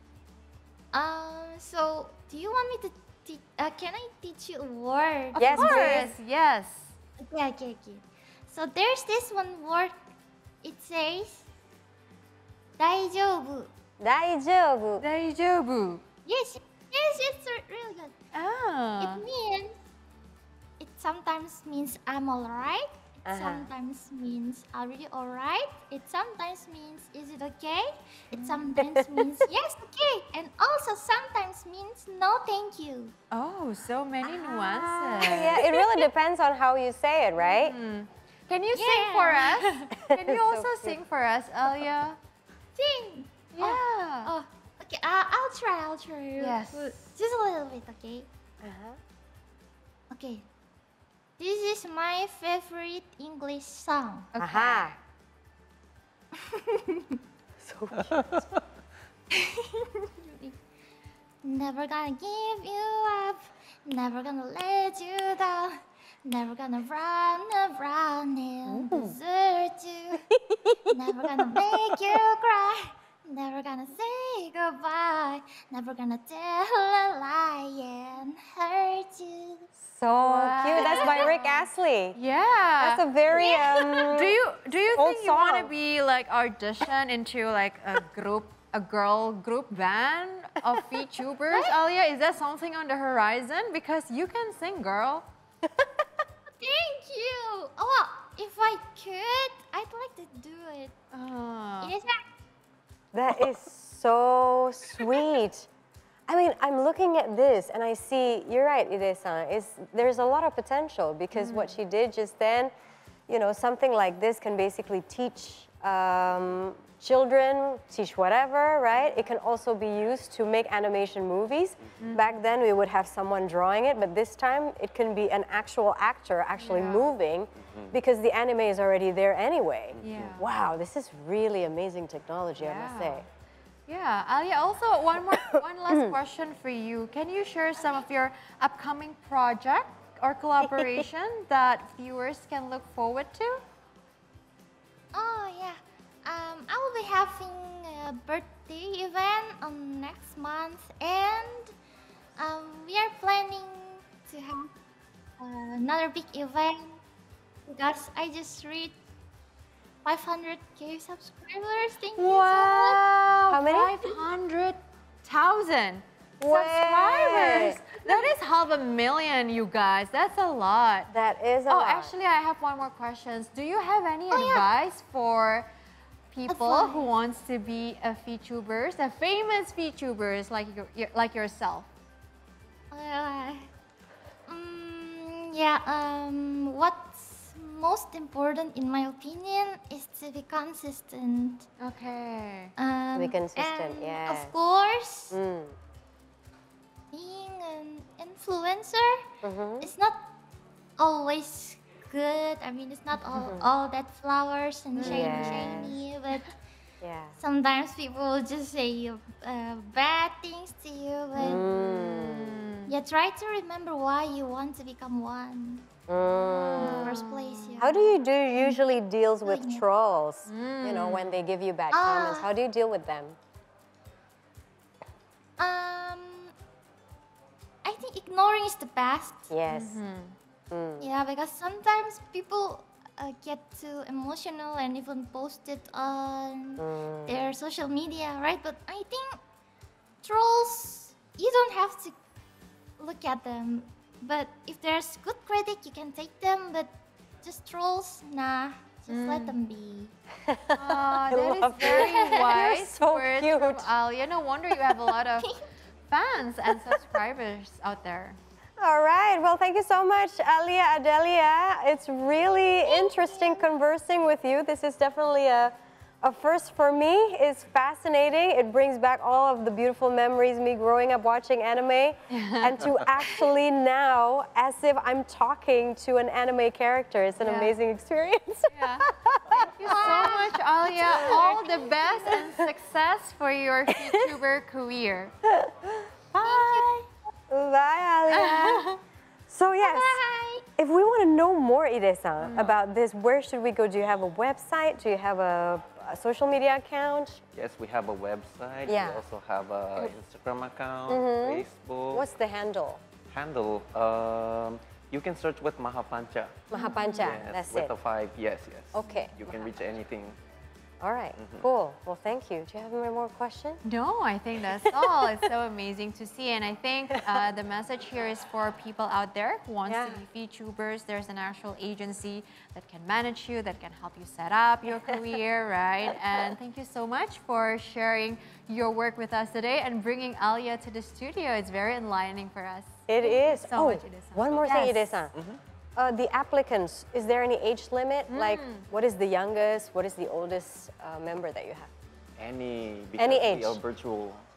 Um, so do you want me to teach? Uh, can I teach you a word? Of yes, course. Please. Yes. Okay, okay, okay. So there's this one word. It says, 大丈夫.大丈夫.大丈夫. Yes, yes, it's really good. Oh. It means, it sometimes means I'm alright. It Uh-huh. sometimes means already alright. It sometimes means is it okay? It sometimes means yes, okay. And also sometimes means no, thank you. Oh, so many nuances. Yeah, it really depends on how you say it, right? Can you sing for us? Can you also cute. sing for us, Alia? Sing. Yeah. Oh, okay. Uh, I'll try. I'll try. Yes. Just a little bit, okay? Uh-huh. Okay. This is my favorite English song. Okay. Aha. so cute. Never gonna give you up. Never gonna let you down. Never gonna run around and desert you. Never gonna make you cry. Never gonna say goodbye. Never gonna tell a lie and hurt you. So cute. That's by Rick Astley. Yeah. That's a very um. do you do you old think you want to be like audition into like a group, a girl group band of VTubers, Alia? Is that something on the horizon? Because you can sing, girl. Thank you. Oh, if I could, I'd like to do it. Ah. Yes, That is so sweet. I mean, I'm looking at this and I see, you're right, Ide-san, there's a lot of potential because what mm. she did just then, you know, something like this can basically teach um, children, teach whatever, right? It can also be used to make animation movies. Back then, we would have someone drawing it, but this time it can be an actual actor actually Yeah. moving because the anime is already there anyway. Yeah. Wow, this is really amazing technology, I must say. Yeah, Alia. Also, one more, one last question for you. Can you share some of your upcoming project or collaboration that viewers can look forward to? Oh yeah. Um, I will be having a birthday event on next month, and um, we are planning to have uh, another big event because I just reached 500k subscribers. Thank you so much. Wow! How many? 500,000 subscribers. That is half a million, you guys. That's a lot. That is a Oh, lot. actually, I have one more question. Do you have any Oh, yeah. advice for people who Advice. wants to be a VTubers, a famous VTubers like your, your- like yourself? Uh, mm, yeah. Um, what's most important, in my opinion, is to be consistent. Okay. Um, Be consistent, yeah. Of course, Mm. Influencer Mhm. is not always good. I mean, it's not all, all that flowers and shiny, Yes. shiny, but Yeah. sometimes people will just say uh, bad things to you. But Mm. yeah, try to remember why you want to become one Mm. first place. Yeah. How do you do usually deals with trolls? You know, when they give you bad comments, Ah. how do you deal with them? Ignoring is the best. Yes. Mm-hmm. Mm. Yeah, because sometimes people uh, get too emotional and even post it on Mm. their social media, right? But I think trolls, you don't have to look at them. But if there's good critic, you can take them. But just trolls, nah, just let them be. Ah, that is love very it. wise so words from cute. Alia. No wonder you have a lot of fans and subscribers out there. All right. Well, thank you so much, Alia Adelia. It's really interesting conversing with you. This is definitely a, a first for me. It's fascinating. It brings back all of the beautiful memories me growing up watching anime and to actually now as if I'm talking to an anime character. It's an Yeah. amazing experience. Yeah. Thank you so much, Alia. All the best and success for your YouTuber career. Bye. Bye, Alia. so yes. Bye. If we want to know more, Ide-san, Mm-hmm. about this, where should we go? Do you have a website? Do you have a, a social media account? Yes, we have a website. Yeah. We also have an Instagram account, mm -hmm. Facebook. What's the handle? handle? Um, you can search with Mahapanca. Mahapanca. Yes, That's with it. a five. Yes, yes. Okay. You can reach anything. All right. Mm-hmm. Cool. Well, thank you. Do you have any more questions? No, I think that's all. It's so amazing to see. And I think uh, the message here is for people out there who wants Yeah. to be VTubers. There's an actual agency that can manage you, that can help you set up your career, right? And thank you so much for sharing your work with us today and bringing Alia to the studio. It's very enlightening for us. It Thank so oh, much, Ide-san. one more thing, Yes. Ide-san. Mm-hmm. Uh, the applicants, is there any age limit? Like, Mm. what is the youngest? What is the oldest uh, member that you have? Any. Any age. We are virtual.